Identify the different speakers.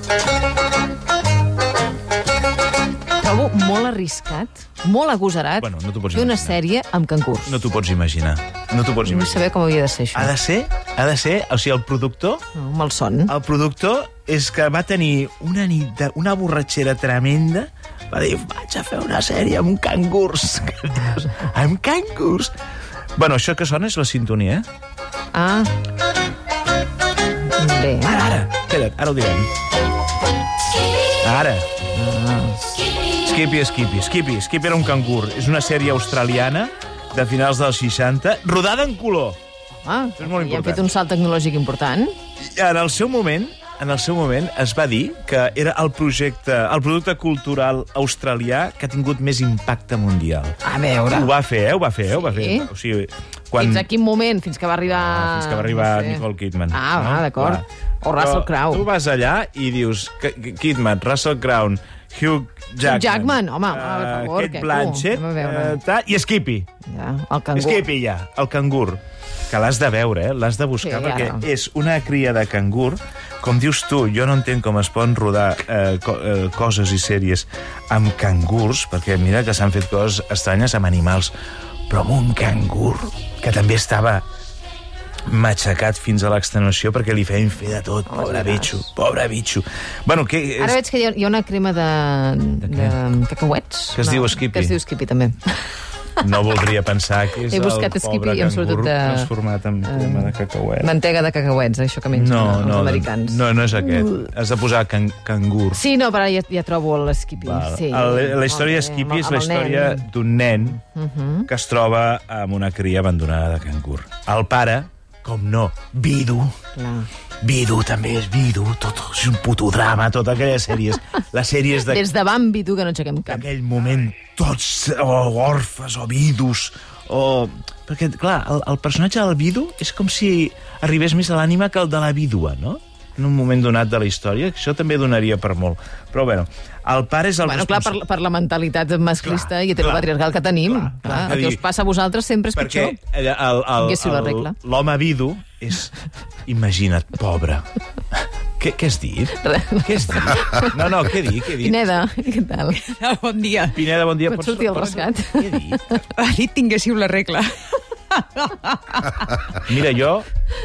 Speaker 1: Trobo molt arriscat, molt agosarat,
Speaker 2: Bueno, no t'ho pots
Speaker 1: fer una
Speaker 2: imaginar.
Speaker 1: sèrie amb cangurs.
Speaker 2: No t'ho pots imaginar. No t'ho pots
Speaker 1: Vull
Speaker 2: imaginar.
Speaker 1: saber com havia de ser això.
Speaker 2: Ha de Ah. ser, ha de ser, o sigui, el productor
Speaker 1: No, malson.
Speaker 2: El productor és que va tenir una nit, de, una borratxera tremenda, va dir, vaig a fer una sèrie amb cangurs. amb cangurs? Bueno, això que sona és la sintonia, eh?
Speaker 1: Ah. Bé.
Speaker 2: Ara, ara, queda't, ara ho direm. Ara. Skippy, Skippy, Skippy, Skippy era un cangur. És una sèrie australiana de finals dels 60, rodada en color.
Speaker 1: Ah,
Speaker 2: és molt
Speaker 1: ja hem
Speaker 2: important.
Speaker 1: fet un salt tecnològic important.
Speaker 2: I en el seu moment en el seu moment es va dir que era el projecte, el producte cultural australià que ha tingut més impacte mundial.
Speaker 1: A veure.
Speaker 2: Ho va fer, eh? Ho va fer, eh? Ho va fer.
Speaker 1: Sí.
Speaker 2: O sigui, quan...
Speaker 1: Fins a quin moment? Fins que va arribar...
Speaker 2: Ah, fins que va arribar Nicole Kidman.
Speaker 1: Ah, va, d'acord.
Speaker 2: Clar.
Speaker 1: O Russell
Speaker 2: Però
Speaker 1: Crowe.
Speaker 2: Tu vas allà i dius que- que Kidman, Russell Crowe, Hugh Jackman...
Speaker 1: Jackman, home,
Speaker 2: eh,
Speaker 1: home, per favor,
Speaker 2: Cate
Speaker 1: que-
Speaker 2: Blanchett,
Speaker 1: tu, anem a veure.
Speaker 2: eh, tal, i Skippy.
Speaker 1: Ja, el cangur.
Speaker 2: Skippy, ja, el cangur. Que l'has de veure, eh? L'has de buscar,
Speaker 1: Sí,
Speaker 2: perquè
Speaker 1: ara.
Speaker 2: és una cria de cangur. Com dius tu, jo no entenc com es poden rodar eh, co eh, coses i sèries amb cangurs, perquè mira que s'han fet coses estranyes amb animals, però amb un cangur, que també estava matxacat fins a l'extenuació perquè li feien fer de tot, pobre bitxo, pobre bitxo. Bueno, què... És...
Speaker 1: Ara veig que hi ha, hi ha una crema de, de,
Speaker 2: què?
Speaker 1: cacauets.
Speaker 2: Que es diu Skippy.
Speaker 1: Que es diu Skippy, també.
Speaker 2: No voldria pensar que és
Speaker 1: He buscat
Speaker 2: el
Speaker 1: Skippy
Speaker 2: pobre
Speaker 1: i em surt
Speaker 2: cangur
Speaker 1: de- Eh.
Speaker 2: transformat en crema de cacauet.
Speaker 1: Mantega de cacauets, això que mengen
Speaker 2: Eh? No,
Speaker 1: els
Speaker 2: no, doncs
Speaker 1: americans. Mm.
Speaker 2: No, no és aquest. Has de posar can cangur.
Speaker 1: Sí, no, però ja, ja trobo l'Skippy.
Speaker 2: Val.
Speaker 1: Sí,
Speaker 2: El, la història
Speaker 1: Molt bé,
Speaker 2: Skippy
Speaker 1: amb-
Speaker 2: és la
Speaker 1: amb el
Speaker 2: història
Speaker 1: nen. Mhm.
Speaker 2: d'un nen que es troba amb una cria abandonada de cangur. El pare, com no, vidu,
Speaker 1: Clar.
Speaker 2: vidu també és vidu, tot és un puto drama, totes aquelles sèries. Les sèries de
Speaker 1: Des de Bambi, tu, que no aixequem cap.
Speaker 2: d'aquell moment tots o orfes o vidus o... Perquè, clar, el, el personatge del vidu és com si arribés més a l'ànima que el de la vídua, no? En un moment donat de la història, que això també donaria per molt. Però, bueno, el pare és el...
Speaker 1: Bueno, clar, per,
Speaker 2: responsable-
Speaker 1: per la mentalitat masclista
Speaker 2: Clar,
Speaker 1: i heteropatriarcal que tenim. Clar,
Speaker 2: clar,
Speaker 1: clar,
Speaker 2: clar,
Speaker 1: el
Speaker 2: que
Speaker 1: que us
Speaker 2: dir-
Speaker 1: passa a vosaltres sempre és
Speaker 2: perquè
Speaker 1: pitjor.
Speaker 2: el- el- el-
Speaker 1: Tinguéssiu la
Speaker 2: el-
Speaker 1: regla.
Speaker 2: L'home vidu és... Imagina't, pobre. Què, què has dit?
Speaker 1: Res.
Speaker 2: Què has dit? No, no, què dic? Què dic?
Speaker 1: Pineda, què tal?
Speaker 3: Ah, Bon dia.
Speaker 2: Pineda, bon dia.
Speaker 1: Pot sortir el rascat.
Speaker 2: Què dic?
Speaker 3: Ha dit tinguéssiu la regla.
Speaker 2: Mira, jo